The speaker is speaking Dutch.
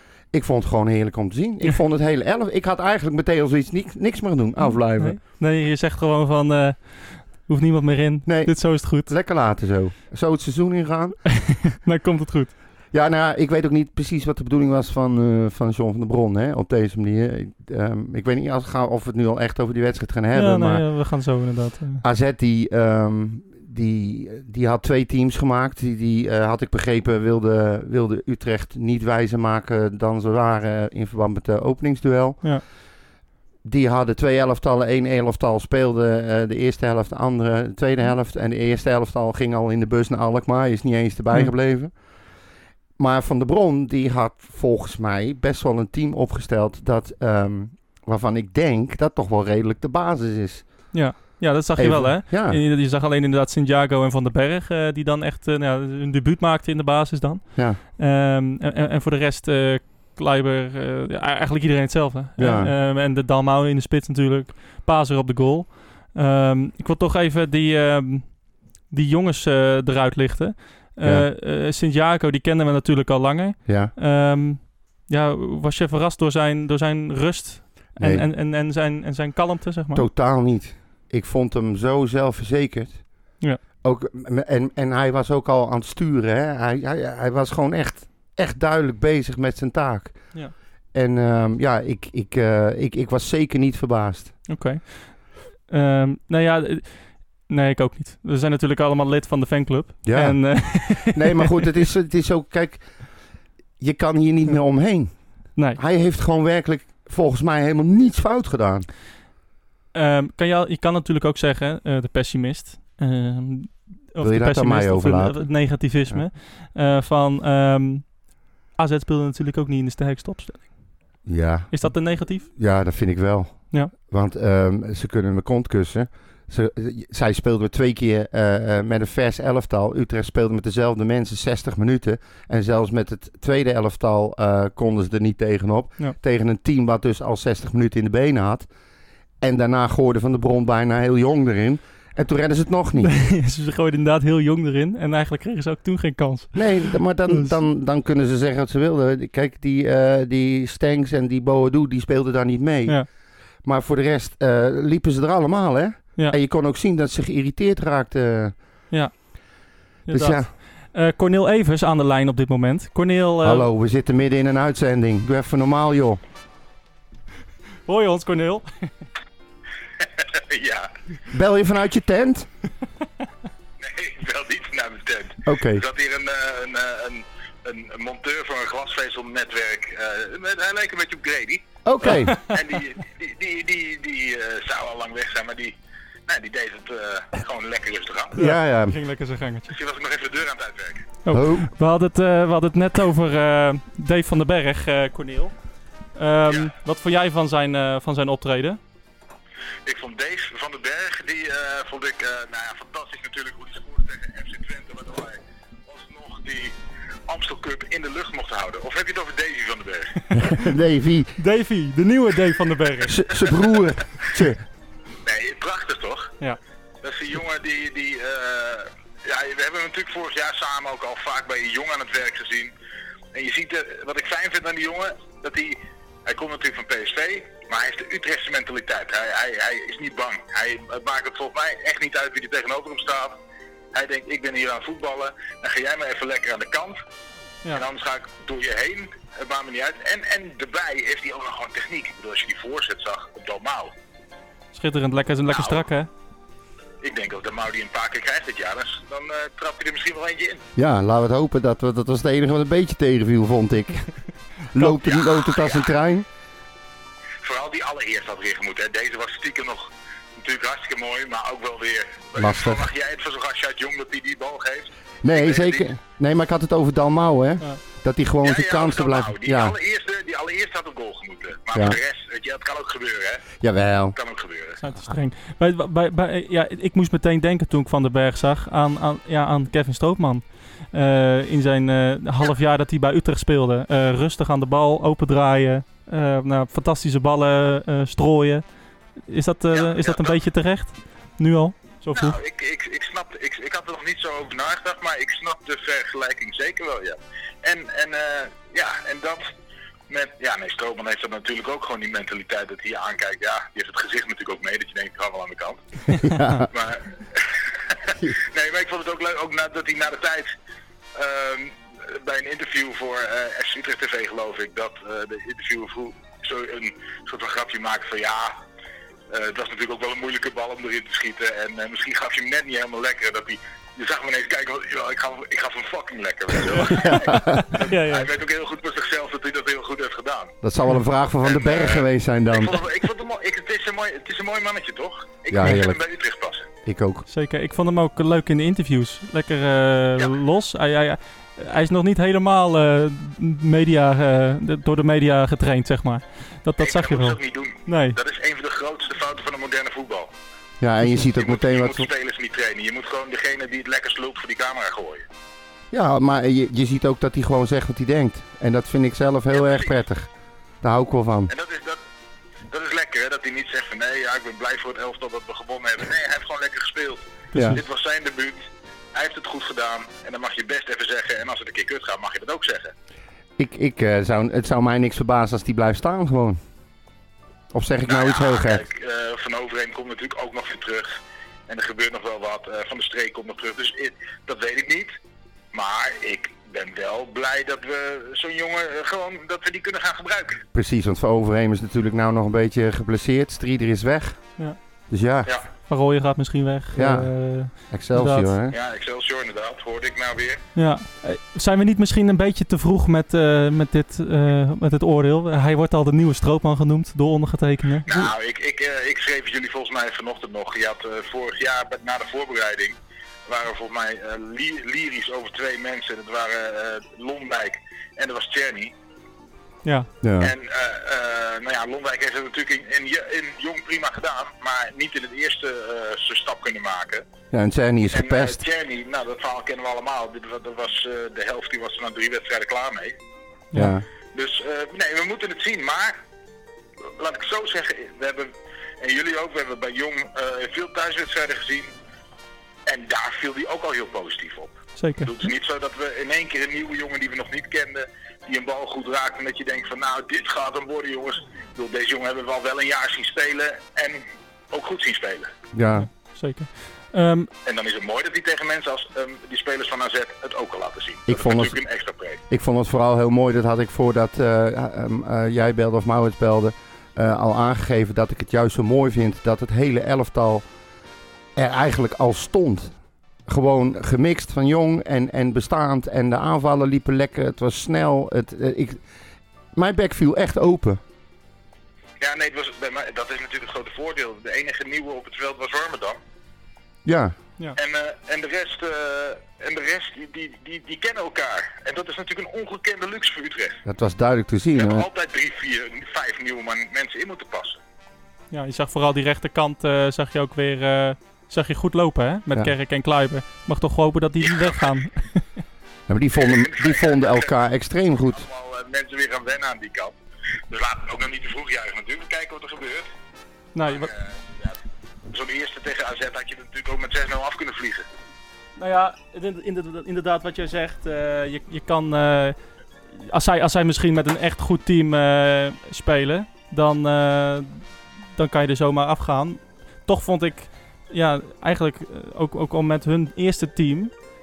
Ik vond het gewoon heerlijk om te zien. Ik Ja. vond het hele elf. Ik had eigenlijk meteen al zoiets niks, niks meer doen, afblijven. Nee, Nee, je zegt gewoon van, eh hoeft niemand meer in. Nee. Dit zo is het goed. Lekker laten zo. Zo het seizoen ingaan. Dan komt het goed. Ja, nou, ja, ik weet ook niet precies wat de bedoeling was van, eh van John van der Bron hè, op deze manier. Ik, ehm, ik weet niet als we gaan- of we het nu al echt over die wedstrijd gaan hebben. ja, nee, maar ja, we gaan zo inderdaad. eh. AZ die, ehm, die, die had twee teams gemaakt. Die, die eh, had ik begrepen wilde, wilde Utrecht niet wijzer maken dan ze waren in verband met de openingsduel. Ja. Die hadden twee elftallen. één elftal speelde eh, de eerste helft, de andere de tweede helft. En de eerste elftal ging al in de bus naar Alkmaar. Is niet eens erbij Ja. gebleven. Maar Van der Bron die had volgens mij best wel een team opgesteld dat, ehm, waarvan ik denk dat toch wel redelijk de basis is. ja, dat zag je Even- wel, hè? Ja. Je, je zag alleen inderdaad Santiago en Van den Berg, eh, die dan echt eh, nou, ja, hun debuut maakten in de basis dan. ja. Ehm, en, en, en voor de rest, eh Kleiber, eh, ja, eigenlijk iedereen hetzelfde. Ja. En, ehm, en de Dalmau in de spits natuurlijk. Pazer op de goal. Ehm, ik wil toch even die, ehm, die jongens eh, eruit lichten. Eh Ja. eh, Santiago, die kennen we natuurlijk al langer. Ja, Ehm, ja, was je verrast door zijn, door zijn rust en, Nee. en, en, en, zijn, en zijn kalmte, zeg maar? totaal niet. Ik vond hem zo zelfverzekerd. Ja. Ook, m- en, en hij was ook al aan het sturen. Hè? Hij, hij, hij was gewoon echt echt duidelijk bezig met zijn taak. Ja. En ehm, ja, ik, ik, eh, ik, ik was zeker niet verbaasd. Oké. Ehm, nou ja, eh, nee, ik ook niet. We zijn natuurlijk allemaal lid van de fanclub. Ja. En, eh, Nee, maar goed, het is, het is ook, kijk, je kan hier niet meer omheen. nee. Hij heeft gewoon werkelijk volgens mij helemaal niets fout gedaan. Ehm, kan je, al- je kan natuurlijk ook zeggen, eh, de pessimist. ehm, Wil of je de dat aan pessimist mij of een- overlaten? Het negativisme. eh, van ehm, AZ speelde natuurlijk ook niet in de sterkste opstelling. Ja, Is dat een negatief? ja dat vind ik wel. Ja. Want ehm, ze kunnen mijn kont kussen. Ze, eh, zij speelden twee keer eh, eh, met een vers elftal. Utrecht speelde met dezelfde mensen 60 minuten. En zelfs met het tweede elftal eh, konden ze er niet tegenop. Ja. Tegen een team wat dus al 60 minuten in de benen had. En daarna gooide Van de Bron bijna heel jong erin. En toen redden ze het nog niet. ze gooiden inderdaad heel jong erin. En eigenlijk kregen ze ook toen geen kans. Nee, d- maar dan, Dus- dan, dan kunnen ze zeggen wat ze wilden. Kijk, die, eh die Stengs en die Boadu, die speelden daar niet mee. Ja. Maar voor de rest eh, liepen ze er allemaal, hè? Ja. En je kon ook zien dat ze geïrriteerd raakten. Dus Inderdaad. ja, Eh, Cornel Evers aan de lijn op dit moment. Cornel, eh, hallo, we zitten midden in een uitzending. Doe even normaal, joh. hoor je ons Cornel? Ja, Bel je vanuit je tent? nee, ik bel niet naar mijn tent. Oké. Er zat hier een, eh, een, eh, een, een, een monteur van een glasvezelnetwerk. eh, met- hij leek een beetje op Grady. Oké. En die, die, die, die, die eh, zou al lang weg zijn, maar die, nou, die deed het eh, gewoon lekker rustig aan. ja, ja. Ging lekker zijn gangetje. Misschien was ik nog even de deur aan het uitwerken. Oh, We hadden het, eh, we hadden het net over eh, Dave van den Berg, eh Cornel. Ehm, Ja. Wat vond jij van zijn, eh, van zijn optreden? Ik vond Dave van den Berg, die eh, vond ik eh, nou ja, fantastisch natuurlijk hoe hij scoorde tegen FC Twente. Waardoor hij alsnog die Amstel Cup in de lucht mocht houden. Of heb je het over Davy van den Berg? Davy. Davy, de nieuwe Dave van den Berg. Zijn broer. Tje. Nee, prachtig toch? Ja. Dat is die jongen die... die eh, ja, we hebben hem natuurlijk vorig jaar samen ook al vaak bij een jongen aan het werk gezien. En je ziet, de, wat ik fijn vind aan die jongen, dat hij... Hij komt natuurlijk van PSV, maar hij heeft de Utrechtse mentaliteit. Hij, hij, hij is niet bang. Hij het maakt het volgens mij echt niet uit wie er tegenover hem staat. Hij denkt, ik ben hier aan het voetballen, dan ga jij maar even lekker aan de kant. Ja. En anders ga ik door je heen, het maakt me niet uit. En, en daarbij heeft hij ook nog gewoon techniek. Ik bedoel, als je die voorzet zag op Dalmau, Schitterend, lekker, is een lekker Nou. strak hè? ik denk dat de Mau die een paar keer krijgt dit jaar, dan, dan eh, trap je er misschien wel eentje in. Ja, laten we het hopen. Dat, we, dat was het enige wat een beetje tegenviel, vond ik. Loopt het, loopt het als een trein? Vooral die allereerst had weer gemoet. Hè. Deze was stiekem nog natuurlijk hartstikke mooi, maar ook wel weer... Lastig. Verwacht jij het van zo'n gastje uit Jong dat hij die bal geeft? Ik Nee, weet het zeker. Nee, maar ik had het over Dalmau, hè? Ja. Dat hij gewoon zijn ja, kansen dat blijft. nou, Die, Ja, allereerste, die allereerste had op goal gemoeten. Maar Ja. voor de rest, weet je, dat kan ook gebeuren, hè. jawel. Dat kan ook gebeuren. Zijn te streng. Bij, bij, bij, ja, ik moest meteen denken toen ik Van den Berg zag aan, aan, ja, aan Kevin Stroopman. Eh, in zijn eh, half jaar dat hij bij Utrecht speelde. Eh, rustig aan de bal, opendraaien. eh nou, fantastische ballen eh, strooien. Is dat, eh, Ja, is dat ja, een dat- beetje terecht? Nu al? Zo vroeg? Nou, ik, ik, ik snap, ik, ik had er nog niet zo over nagedacht, maar ik snap de vergelijking zeker wel, ja. En, en, eh, ja, en dat met, ja, nee, Stroopman heeft dat natuurlijk ook gewoon die mentaliteit dat hij je aankijkt. Ja, die heeft het gezicht natuurlijk ook mee, dat je denkt, ik ga wel aan de kant. Ja. Maar, nee, maar ik vond het ook leuk, ook na, dat hij na de tijd, ehm, bij een interview voor eh FC Utrecht TV geloof ik, dat eh, de interviewer vroeg, zo een soort van grapje maakte van ja, eh, het was natuurlijk ook wel een moeilijke bal om erin te schieten. En eh, misschien gaf je hem net niet helemaal lekker. Dat hij, je zag hem ineens kijken, want, "Ja, ik gaf, ik gaf hem fucking lekker. Weet je wel. Ja, ja. Hij weet ook heel goed met zichzelf dat hij dat heel goed heeft gedaan. Dat zal wel een vraag van Van den Berg geweest zijn Ik dan. vond, hem- ik vond hem, mooi- ik, het, is een mooi, het is een mooi mannetje toch? Ik, Ja, ik vind hem heerlijk. bij Utrecht passen. Ik ook. Zeker. Ik vond hem ook leuk in de interviews. Lekker eh, Ja. los. Hij, hij, hij is nog niet helemaal eh, media, eh, de- door de media getraind, zeg maar. Dat, dat Ik- zag je moet wel. dat niet doen. Nee. Dat is een van de grootste fouten van de moderne voetbal. Ja, en je ziet ook je moet, meteen je wat. moet spelers niet trainen. Je moet gewoon degene die het lekkerst loopt voor die camera gooien. Ja, maar je, je ziet ook dat hij gewoon zegt wat hij denkt. En dat vind ik zelf heel erg prettig. Daar hou ik wel van. En dat is, dat, dat is lekker, hè? dat hij niet zegt van nee, ja, ik ben blij voor het elftal dat we gewonnen hebben. Nee, hij heeft gewoon lekker gespeeld. Ja. Dit was zijn debuut. Hij heeft het goed gedaan. En dan mag je best even zeggen. En als het een keer kut gaat, mag je dat ook zeggen. Ik, ik, eh, zou, het zou mij niks verbazen als die blijft staan gewoon. Of zeg ik nou iets heel gek? Kijk, eh, van Overheen komt natuurlijk ook nog weer terug. En er gebeurt nog wel wat. Eh, van de Streek komt nog terug. Dus ik- dat weet ik niet. Maar ik ben wel blij dat we zo'n jongen eh, gewoon dat we die kunnen gaan gebruiken. Precies, want Van Overheem is natuurlijk nou nog een beetje geblesseerd. Strieder is weg. Ja. Dus ja, Ja. Van Rooyen gaat misschien weg. Ja. Eh, Excelsior. Inderdaad. Hè? Ja, Excelsior inderdaad, hoorde ik nou weer. ja. Eh, Zijn we niet misschien een beetje te vroeg met, eh, met, dit, eh, met dit oordeel? Hij wordt al de nieuwe stroopman genoemd door ondergetekende. Nou, ik, ik, eh, ik schreef het jullie volgens mij vanochtend nog. Je had eh, vorig jaar bij- na de voorbereiding waren er volgens mij eh, ly- lyrisch over twee mensen. Dat waren eh, Londijk en dat was Tjerny. Ja, Ja. En eh, eh, nou ja, Londijk heeft het natuurlijk in, in, je- in jong prima gedaan, maar niet in het eerste eh, zijn stap kunnen maken. ja, en Cerny is En eh, gepest. Tjerny, nou dat verhaal kennen we allemaal. Dit wa- Dat was eh, de helft, die was er na drie wedstrijden klaar mee. ja. ja. Dus eh, nee, we moeten het zien. Maar laat ik het zo zeggen, we hebben, en jullie ook, we hebben bij Jong eh, veel thuiswedstrijden gezien. En daar viel die ook al heel positief op. Ik zeker. bedoel, Het is niet zo dat we in één keer een nieuwe jongen die we nog niet kenden, die een bal goed raakt en dat je denkt van nou, dit gaat hem worden jongens. Ik bedoel, deze jongen hebben we al wel een jaar zien spelen en ook goed zien spelen. ja. zeker. Ehm, En dan is het mooi dat hij tegen mensen als ehm, die spelers van AZ het ook al laten zien. vond dat is het- natuurlijk een extra pre. Ik vond het vooral heel mooi, dat had ik voordat eh, ehm, eh, jij belde of Maurits belde, eh, al aangegeven dat ik het juist zo mooi vind dat het hele elftal er eigenlijk al stond. Gewoon gemixt van jong en, en bestaand en de aanvallen liepen lekker, het was snel. Het, eh, ik, mijn bek viel echt open. Ja, nee, het was, bij mij- dat is natuurlijk het grote voordeel. De enige nieuwe op het veld was Warmerdam. Ja, En, eh, en de rest, eh, en de rest die, die, die, die kennen elkaar. En dat is natuurlijk een ongekende luxe voor Utrecht. dat was duidelijk te zien. We hebben hoor. altijd drie, vier, vijf nieuwe man- mensen in moeten passen. ja, je zag vooral die rechterkant, eh, zag je ook weer eh, zag je goed lopen, hè? Met Ja. Kerk en Kluiber. Mag toch hopen dat die niet weggaan. Ja, maar die vonden, die vonden elkaar extreem goed. Allemaal eh, mensen weer gaan wennen aan die kant. Dus laten we ook nog niet te vroeg juichen natuurlijk. Kijken wat er gebeurt. nee, wat, Eh, ja, Zo'n eerste tegen AZ had je er natuurlijk ook met 6-0 af kunnen vliegen. Nou ja, inderdaad- inderdaad- inderdaad wat jij zegt. eh, je, je kan, eh, als, zij, als zij misschien met een echt goed team eh, spelen, dan, eh, dan kan je er zomaar afgaan. Toch vond ik, ja, eigenlijk eh, ook, ook al met hun eerste team,